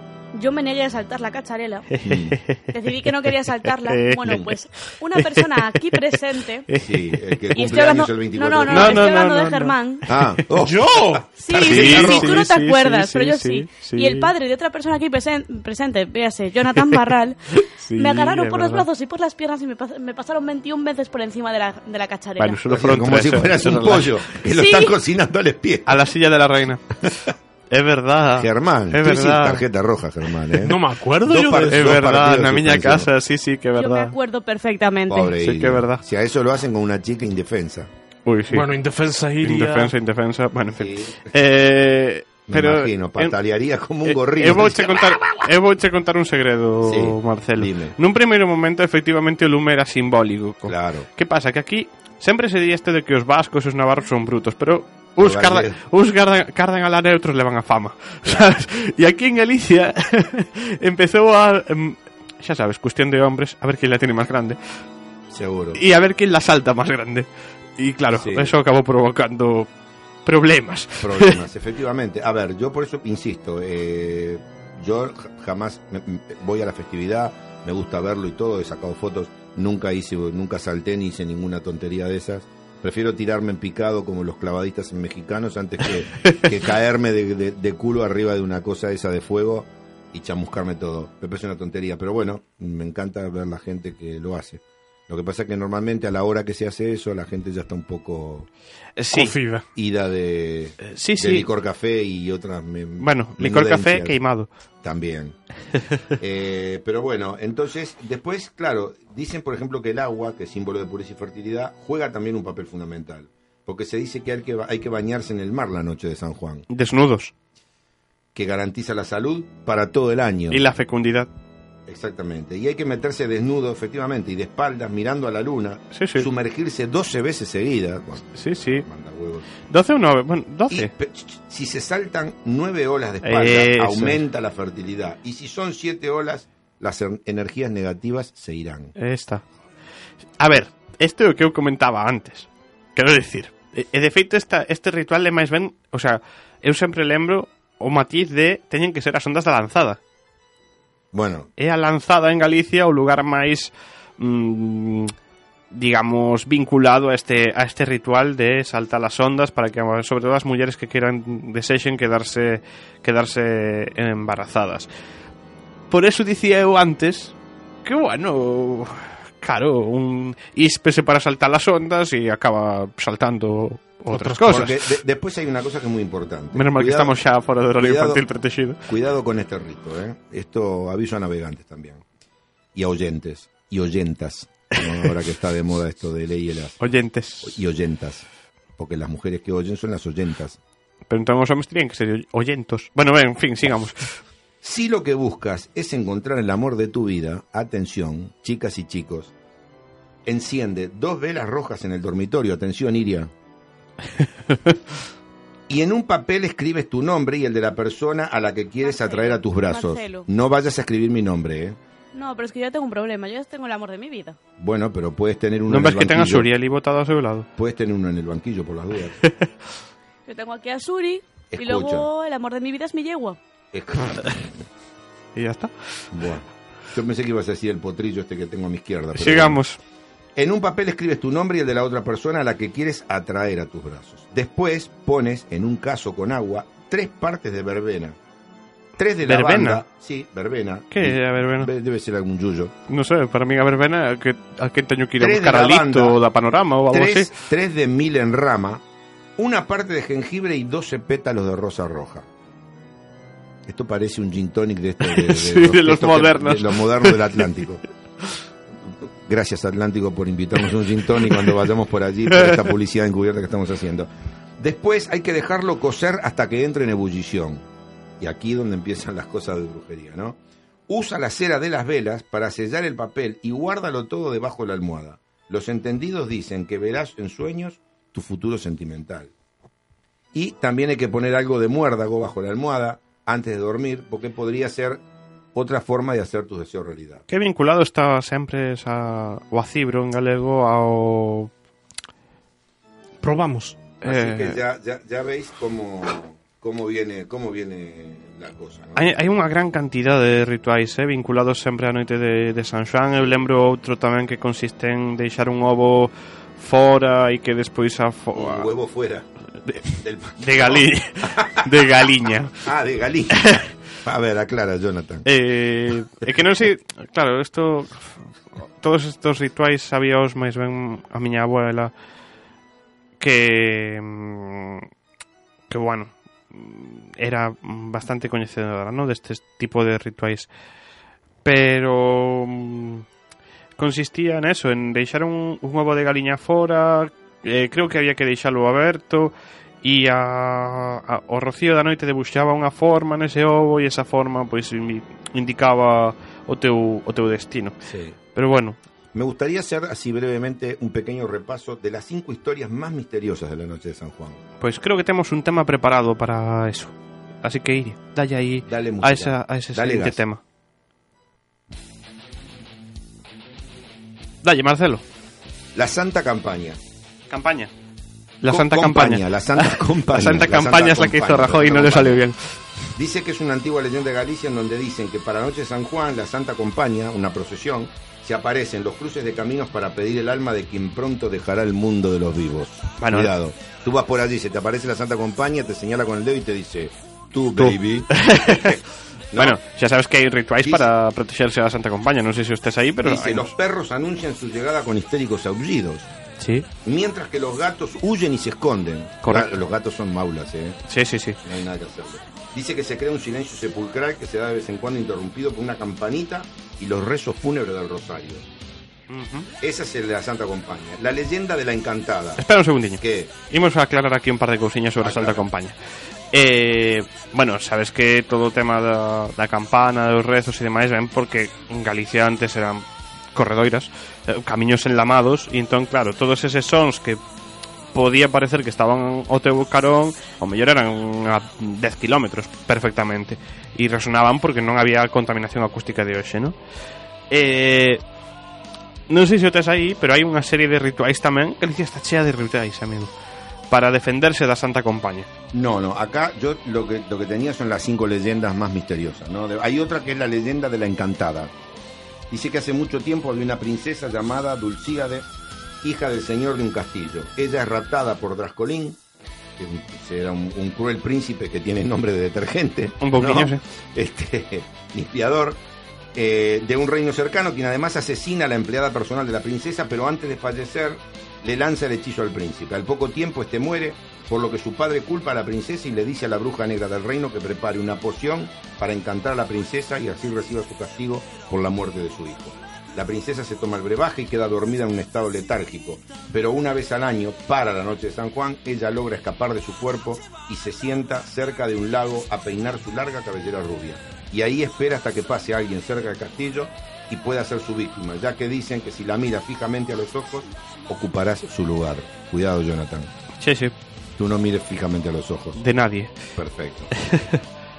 yo me negué a saltar la cacharela. Decidí que no quería saltarla. Bueno, pues una persona aquí presente. Sí, el que Y estoy hablando, el 24 no, no, no, No, estoy no, no, hablando no, de no. Germán. Ah, oh, ¡Yo! Sí, sí, sí, roja. tú no te Sí, sí, acuerdas, sí, pero yo sí, sí. sí. Y el padre de otra persona aquí presen- presente, véase, Jonathan Barral, Sí, me agarraron por los brazos y por las piernas y me, pas- me pasaron 21 veces por encima de la, de la cacharela. Bueno, fueron como si eh, fueras un pollo que lo Sí. están cocinando al pie. A la silla de la reina. Es verdad. Germán, es verdad. tarjeta roja, Germán, ¿eh? No me acuerdo Dos yo Es verdad, partidos na miña casa, sí, sí, que é Yo me verdad. acuerdo perfectamente. Pobre Sí, que es verdad. Si a eso lo hacen con una chica indefensa. Uy, sí. Bueno, indefensa iría. indefensa, indefensa. Bueno, en fin. Sí. Eh, Me pero imagino, patalearía como un Eh, gorrino. Eu vouche contar, eu vouche contar un segredo, Sí, Marcelo. dime. Nun primeiro momento, efectivamente, o lume era simbólico. Claro. Que pasa? Que aquí sempre se di este de que os vascos e os navarros son brutos, pero uns cardan, cardan a lana e outros levan a fama. Sabes? E aquí en Galicia empezou a... em, xa sabes, cuestión de hombres, a ver quen la tiene máis grande Seguro. e a ver quen la salta máis grande. Y claro, Sí. eso acabó provocando problemas. problemas, efectivamente. A ver, yo por eso insisto, eh, yo ja- jamás me- me- voy a la festividad, me gusta verlo y todo, he sacado fotos, nunca hice, nunca salté ni hice ninguna tontería de esas. Prefiero tirarme en picado como los clavadistas mexicanos antes que, que caerme de, de- de culo arriba de una cosa esa de fuego y chamuscarme todo. Me parece una tontería, pero bueno, me encanta ver la gente que lo hace. Lo que pasa es que normalmente a la hora que se hace eso, la gente ya está un poco Sí, Cocida. ida de, Eh, sí, de sí. licor café y otras me- Bueno, licor café queimado. también Eh, pero bueno entonces después claro dicen por ejemplo que el agua que es símbolo de pureza y fertilidad juega también un papel fundamental porque se dice que hay que, ba- hay que bañarse en el mar la noche de San Juan Desnudos. que garantiza la salud para todo el año Y la fecundidad. Exactamente y hay que meterse desnudo efectivamente y de espaldas mirando a la luna Sí, sí. sumergirse 12 veces seguidas bueno, Sí, sí. manda huevos 12 o 9. Bueno, Y 12. pe- ch- si se saltan nueve olas de espalda, Eso aumenta la fertilidad. Y si son siete olas, las en- energías negativas se irán. Esta. A ver, isto é o que eu comentaba antes. Quero dicir, e, de feito esta, este ritual é máis ben, o sea, eu sempre lembro o matiz de teñen que ser as ondas da lanzada. Bueno. É a lanzada en Galicia o lugar máis mm, digamos, vinculado a este, a este ritual de saltar as ondas para que, sobre todo, as mulleres que queiran, desexen quedarse, quedarse embarazadas. Por eso dicía eu antes que, bueno, claro, un íspese para saltar as ondas e acaba saltando outras cosas. de- después hay una cosa que es muy importante. Menos mal que estamos xa fora do horario cuidado- infantil protegido. Cuidado con este rito, ¿eh? Esto aviso a navegantes también. Y a oyentes. Y oyentas. como ahora que está de moda esto de ley y las... Oyentes. Y oyentas. Porque las mujeres que oyen son las oyentas. Pero entón os homes terían que ser oyentos. Bueno, ben, en fin, sigamos. Si lo que buscas es encontrar el amor de tu vida, atención, chicas y chicos, enciende dos velas rojas en el dormitorio, atención Iria, y en un papel escribes tu nombre y el de la persona a la que quieres Marcelo, atraer a tus brazos. Marcelo. No vayas a escribir mi nombre, ¿eh? No, pero es que yo tengo un problema. Yo ya tengo el amor de mi vida. Bueno, pero puedes tener uno en el que ten a banquillo. Suriel y botado a seu lado. Puedes tener uno en el banquillo por las dudas. Yo tengo aquí a Suri Escucha. y luego el amor de mi vida es mi yegua. Y ya está. Buah. Yo pensé que ibas a decir el potrillo este que tengo a mi izquierda. pero Sigamos. En un papel escribes tu nombre y el de la otra persona a la que quieres atraer a tus brazos. Después pones, en un caso con agua, tres partes de verbena. Tres de ¿Verbena? lavanda. Sí, verbena. Que é a verbena? Be- Debe ser algún yuyo. Non sei, para mí a verbena é que a teño que ir a buscar a Lito ou da Panorama ou algo Tres, así. tres de mil en rama. Una parte de jengibre y 12 pétalos de rosa roja. Esto parece un gin tonic de, estos de, Sí, de los modernos. de los modernos del Atlántico. Gracias Atlántico por invitarnos a un gin tonic cuando vayamos por allí por esta publicidad encubierta que estamos haciendo. Después hay que dejarlo cocer hasta que entre en ebullición. Y aquí donde empiezan las cosas de brujería, ¿no? Usa la cera de las velas para sellar el papel y guárdalo todo debajo de la almohada. Los entendidos dicen que verás en sueños tu futuro sentimental. Y también hay que poner algo de muérdago bajo la almohada antes de dormir, porque podría ser outra forma de hacer tus deseos realidad. Que vinculado está sempre esa, o acibro en galego ao... Probamos. Así eh... que ya, ya, ya veis como como viene como viene la cosa. ¿no? Hai, hai unha gran cantidade de rituais eh, vinculados sempre á noite de, de San Xoán. Eu lembro outro tamén que consiste en deixar un ovo fora e que despois a... Fo... Un huevo fuera. De, del... de, Galí... de galiña. ah, de galiña. A ver, aclara, Jonathan. Eh, é que non sei, claro, isto todos estos rituais sabíaos máis ben a miña abuela que mm, que bueno, era bastante coñecedora, ¿no? deste tipo de rituais. Pero mm, consistía en eso, en deixar un, un ovo de galiña fora, eh, creo que había que deixalo aberto, e a, a, o rocío da noite debuxaba unha forma nese ovo e esa forma pois indi- indicaba o teu, o teu destino. Sí. Pero bueno, Me gustaría hacer así brevemente un pequeño repaso de las cinco historias más misteriosas de la noche de San Juan. pois creo que temos un tema preparado para eso. Así que Iri, dalle aí Dale música. a, esa, a ese Dale siguiente gas. tema. Dalle, Marcelo. La Santa Campaña. Campaña. La Co- Santa Campaña. La Santa Compaña. La Santa Campaña es la que hizo Rajoy y no le salió bien. Dice que es una antigua leyenda de Galicia en donde dicen que para la noche de San Juan, la Santa Compaña, una procesión, se aparece en los cruces de caminos para pedir el alma de quien pronto dejará el mundo de los vivos. Bueno, Cuidado. Tú vas por allí, se te aparece la Santa Compañía, te señala con el dedo y te dice, tú, Tú. baby. ¿No? Bueno, ya sabes que hay rituales Dice- para protegerse a la Santa Compaña. No sé si estés ahí, pero... dice, los perros anuncian su llegada con histéricos aullidos, Sí, mientras que los gatos huyen y se esconden. Correcto. Los gatos son maulas, ¿eh? sí, sí, sí. No hay nada que hacerle. Dice que se crea un silencio sepulcral que se da de vez en cuando interrumpido por una campanita y los rezos fúnebres del rosario. Ujú. Esa es la Santa Compañía. La leyenda de la encantada. Espera un segundinho. Que Imos a aclarar aquí un par de cousiñas sobre a Aclara. Santa Compaña. Eh, bueno, sabes que todo o tema da, da campana, dos rezos e demais ven porque en Galicia antes eran corredoiras, camiños enlamados e entón, claro, todos eses sons que podía parecer que estaban ao teu carón, ao mellor eran a 10 kilómetros perfectamente e resonaban porque non había contaminación acústica de hoxe, non? Eh, non sei se o tes aí, pero hai unha serie de rituais tamén Galicia está chea de rituais, amigo para defenderse da Santa Compaña. no, no, acá yo lo que lo que tenía son las cinco leyendas más misteriosas, ¿no? Hay otra que es la leyenda de la encantada. Dice que hace mucho tiempo había una princesa llamada Dulcíade, hija del señor de un castillo. Ella es raptada por Drascolín, que era un, un cruel príncipe que tiene nombre de detergente. Un poquillo. Este, limpiador. eh, de un reino cercano, quien además asesina a la empleada personal de la princesa, pero antes de fallecer le lanza el hechizo al príncipe. Al poco tiempo este muere, por lo que su padre culpa a la princesa y le dice a la bruja negra del reino que prepare una poción para encantar a la princesa y así reciba su castigo por la muerte de su hijo. La princesa se toma el brebaje y queda dormida en un estado letárgico, pero una vez al año, para la noche de San Juan, ella logra escapar de su cuerpo y se sienta cerca de un lago a peinar su larga cabellera rubia. Y ahí espera hasta que pase alguien cerca del castillo y pueda ser su víctima, ya que dicen que si la mira fijamente a los ojos, ocuparás su lugar. Cuidado, Jonathan. Sí, sí, Tú no mires fijamente a los ojos. de nadie. Perfecto.